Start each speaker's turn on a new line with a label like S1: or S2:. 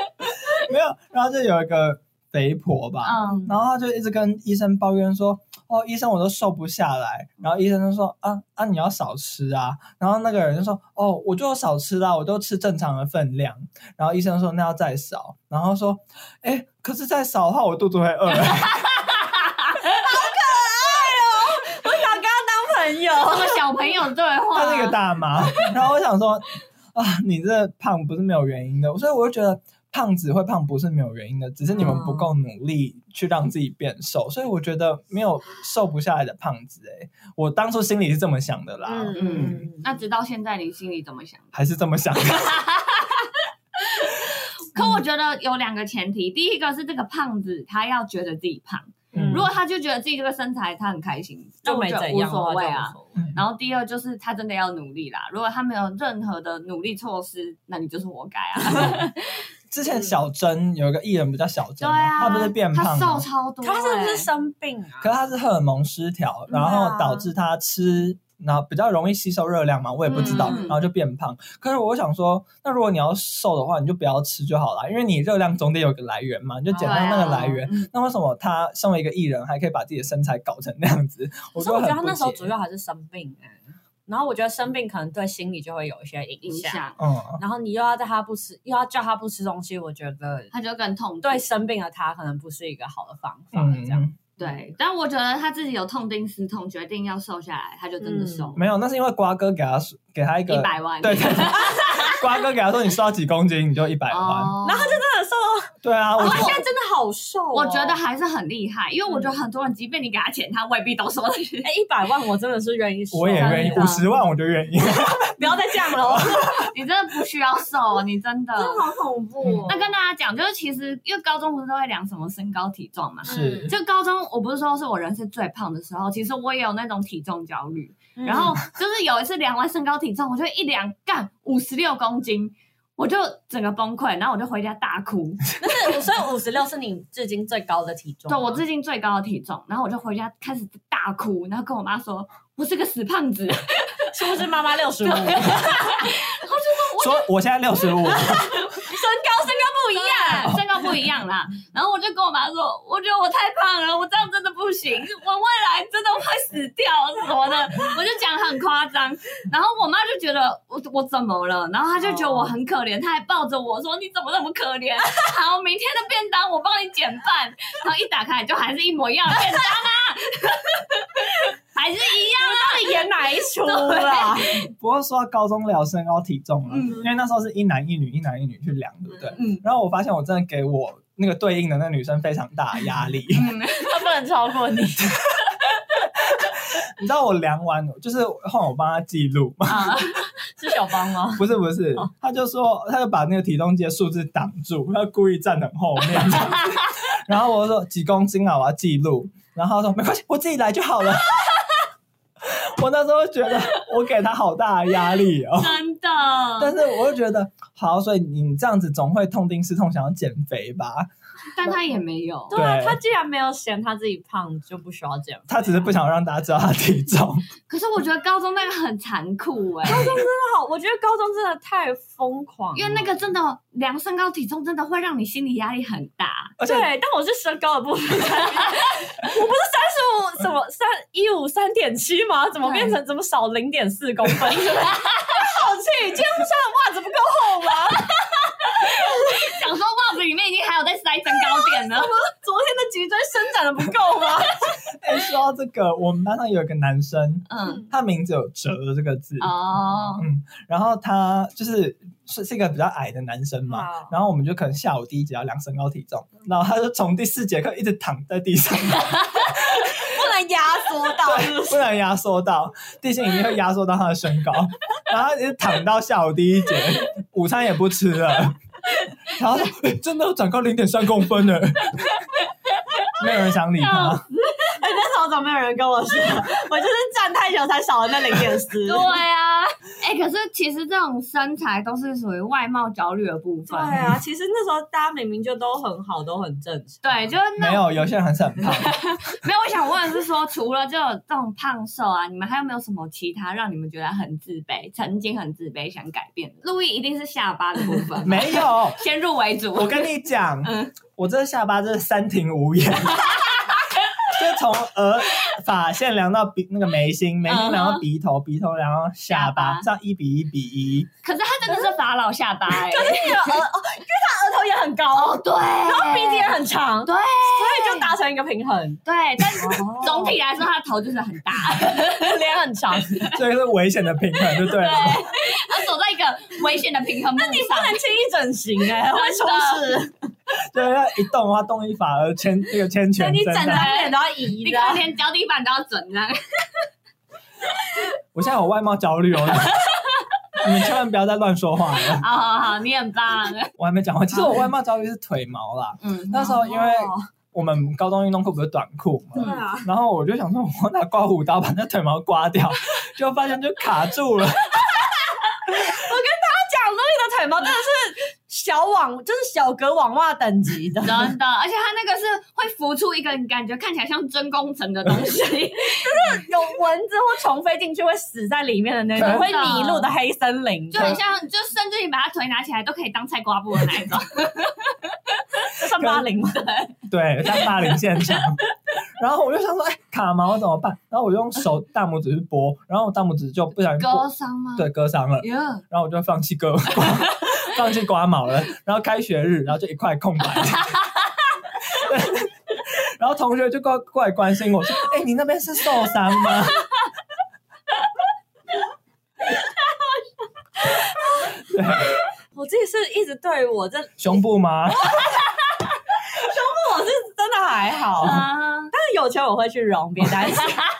S1: 没有，然后就有一个肥婆吧，
S2: 嗯，
S1: 然后他就一直跟医生抱怨说：“哦，医生，我都瘦不下来。”然后医生就说：“啊啊，你要少吃啊。”然后那个人就说：“哦，我就少吃啦、我都吃正常的分量。”然后医生说：“那要再少。”然后说：“哎，可是再少的话，我肚子会饿。
S3: 我想跟他当朋友，
S2: 这么小朋友对”话，
S1: 她是一个大妈。 然后我想说：“啊，你这胖不是没有原因的。”所以我就觉得。胖子会胖不是没有原因的，只是你们不够努力去让自己变瘦，所以我觉得没有瘦不下来的胖子、欸，我当初心里是这么想的啦。
S2: 嗯，那直到现在你心里怎么想？
S1: 还是这么想的。
S2: 可我觉得有两个前提，第一个是这个胖子他要觉得自己胖，
S3: 嗯
S2: 如果他就觉得自己这个身材他很开心，那
S3: 就
S2: 我
S3: 没
S2: 觉得
S3: 怎
S2: 无
S3: 样，
S2: 所谓啊。
S3: 就无所
S1: 嗯
S3: 谓
S2: 然后第二就是他真的要努力啦，如果他没有任何的努力措施，那你就是活该 啊。
S1: 之前小珍有一个艺人不叫小
S2: 嗯对
S1: 珍吗？
S2: 啊，
S1: 她不是变
S2: 他
S1: 胖
S2: 瘦
S1: 吗？
S2: 超多欸、
S3: 他是不是生病啊？
S1: 可是她是荷尔蒙失调，然后导致她吃。然后比较容易吸收热量嘛，我也不知道，
S2: 嗯
S1: 然后就变胖。可是我想说，那如果你要瘦的话，你就不要吃就好了，因为你热量总得有个来源嘛，你就
S2: 对
S1: 减到
S2: 啊
S1: 那个来源。
S2: 嗯
S1: 那为什么她身为一个艺人，还可以把自己的身材搞成那样子？
S3: 可
S1: 我
S3: 是
S1: 就
S3: 我觉
S1: 很
S3: 得他
S1: 不
S3: 那时候
S1: 解
S3: 主。要还是生病哎、然后我觉得生病可能对心理就会有一些影
S2: 影响，
S1: 嗯，
S3: 然后你又要在他不吃，又要叫他不吃东西，我觉得
S2: 他就更痛苦。
S3: 对生病的他可能不是一个好的方法。
S1: 嗯
S3: 这样，
S2: 对，但我觉得他自己有痛定思痛，决定要瘦下来，他就真的瘦
S1: 嗯没有，那是因为瓜哥给他给他一个
S2: 一百万。
S1: 对对对瓜哥给他说你瘦到几公斤你就一百万，
S2: 哦，
S3: 然后他就真的瘦了，
S1: 对啊，我
S3: 他
S1: 觉得
S3: 现在真的好瘦哦、
S2: 我觉得还是很厉害，因为我觉得很多人，即便你给他钱，他未必都瘦得起。
S3: 哎，一百万我真的是愿意收，
S1: 我也愿意，
S3: 真的
S1: 五十万我就愿意。
S3: 不要再这样 了，
S2: 你真的不需要瘦，哦你真的。
S3: 真的好恐怖、哦。
S2: 那跟大家讲，就是其实因为高中不是都会量什么身高体重嘛，
S1: 是
S2: 就高中我不是说是我人生最胖的时候，其实我也有那种体重焦虑。
S3: 嗯
S2: 然后就是有一次量完身高体重，我就一量干五十六公斤，我就整个崩溃，然后我就回家大哭。
S3: 但是所以五十六是你至今最高的体重
S2: 对
S3: 吗，
S2: 我至今最高的体重，然后我就回家开始大哭，然后跟我妈说。我是个死胖子，
S3: 是不是妈妈六十五？身高身高
S1: 说我现在六十五，
S3: 不一样，
S2: 对身高不一样啦。然后我就跟我妈说，我觉得我太胖了，我这样真的不行，我未来真的会死掉什么的，我就讲得很夸张。然后我妈就觉得我我怎么了？然后她就觉得我很可怜，她还抱着我说你怎么那么可怜？ 好，明天的便当我帮你减半。然后一打开就还是一模一样的便当啊， 还是一样啊。
S3: 到底演哪一 出啦？
S1: 不过说到高中聊身高体重了，啊
S2: 嗯
S1: 因为那时候是一男一女，一男一女去量，对不对？
S2: 嗯
S1: 然后我发现我真的给我那个对应的那女生非常大的压 力。
S2: 嗯，
S3: 他不能超过你，
S1: 你知道我量完，就是后来我帮她记录，
S2: 啊，
S3: 是小芳 吗？
S1: 不是不是，
S2: 哦
S1: 她就说她就把那个体重机的数字挡住，她故意站很后面。 这样子然后我说几公斤啊，我要记录。然后她说没关系，我自己来就好 了。我那时候觉得我给她好大的压力哦。
S2: 真的。
S1: 但是我又觉得，好，所以你这样子总会痛定思痛，想要减肥吧？
S2: 但他也没有。
S3: 对啊，
S1: 对
S3: 他既然没有嫌他自己胖，就不需要减肥。
S1: 他只是不想让大家知道他体重，
S2: 可是我觉得高中那个很残酷哎、
S3: 好，我觉得高中真的太疯狂了，
S2: 因为那个真的量身高体重真的会让你心理压力很大。
S1: 而且
S3: 对，但我是身高的部分，我 不是三十五，什么三一五三点七吗？怎么变成怎么少零点四公分？ 好气，今天不穿的袜子不够厚吗？
S2: 想说袜子里面已经还有在塞增高点 了，
S3: 昨天的脊椎伸展的不够吗？
S1: 哎、说到这个，我们班上有一个男生，
S2: 嗯，
S1: 他名字有“哲”这个字，
S2: 哦，
S1: 嗯，然后他就是是是一个比较矮的男生嘛
S3: 好，
S1: 然后我们就可能下午第一节要量身高体重，然后他就从第四节课一直躺在地 上，
S3: 不能压缩到是不
S1: 对，
S3: 是
S1: 不能压缩到地心引力会压缩到他的 身高，然后他一直躺到下午第一节，午餐也不吃 了，然后他说、欸真的有长高零点三公分呢， 没有人想理
S2: 哦
S1: 他，
S3: 哎、那时候怎么没有人跟我说？ 我就是站太久才少了那零 点四。
S2: 对啊，哎、可是其实这种身材都是属于外貌焦虑的部
S3: 对
S2: 分。
S3: 啊，其实那时候大家明明就都很好，都很正常。
S2: 对，就是那
S1: 没有，有些人还是 很胖，
S2: 没有。我想问的是说，除了这种这种胖瘦啊，你们还有没有什么其他让你们觉得很自卑，曾经很自卑想改变的？路易一定是下巴的部分，
S1: 没有，
S2: 先入为主。
S1: 我跟你讲，
S2: 嗯
S1: 我这下巴真是三庭 五眼，就从额发线量到鼻那个眉心，眉心量到鼻头，鼻头量到下
S2: 嗯下
S1: 巴，
S2: 巴
S1: 这样一比一比一。
S2: 可是他真的是法老下巴哎、
S3: 因为额哦，因为他额头也很高，
S2: 对，然
S3: 然后鼻子也很长，
S2: 对
S3: 所以就达成一个平衡。
S2: 对，但是
S3: 哦
S2: 总体来说，他的头就是很大，
S3: 脸很长，
S1: 这个是危险的平衡，就对
S2: 对，
S1: 了。
S2: 他走在一个危险的平衡木上。
S3: 很轻易整 形哎、欸，会出事。
S1: 对，要一动的话，动一法而牵那个牵啊全
S3: 你
S1: 身
S3: 整
S1: 的。
S3: 张脸都要移
S2: 你
S3: 的。
S2: 看，连脚底板都要啊准呢。
S1: 我现在有外貌焦虑哦，你们千万不要再乱说话了。
S2: 好好好，你很棒。
S1: 我还没讲完，其实我外貌焦虑是腿毛啦。
S2: 嗯，
S1: 那时候因为
S3: 哦
S1: 我们高中运动裤不是短裤嘛，
S2: 对
S3: 啊，
S1: 然后我就想说，我拿刮胡刀把那腿毛刮掉，就发现就卡住了。
S3: 讲路易的腿毛真的是小网，就是小格网袜等级 的，
S2: 真的，而且他那个是会浮出一个你感觉看起来像真工程的东西。
S3: 有蚊子或虫飞进去会死在里面的那种，会
S2: 真的
S3: 迷路的黑森林，
S2: 就很像，就甚至你把他腿拿起来都可以当菜瓜布的那一种。
S3: 这算八零吗？
S1: 对，在霸凌现场。然后我就想说，哎、卡毛怎么办？然后我用手大拇指去拨，然后我大拇指就不小心
S2: 割
S1: 拨
S2: 伤吗？
S1: 对割伤了，
S2: 呀，
S1: 然后我就放弃割 刮，放弃刮毛了。然后开学日，然后就一块空白。 然后同学就过过来关心我说：“哎、你那边是受伤吗？”对，
S3: 我自己是一直对我这
S1: 胸部吗？
S3: 我是真的还好，但
S2: 啊，
S3: 是有钱我会去融， 别担心。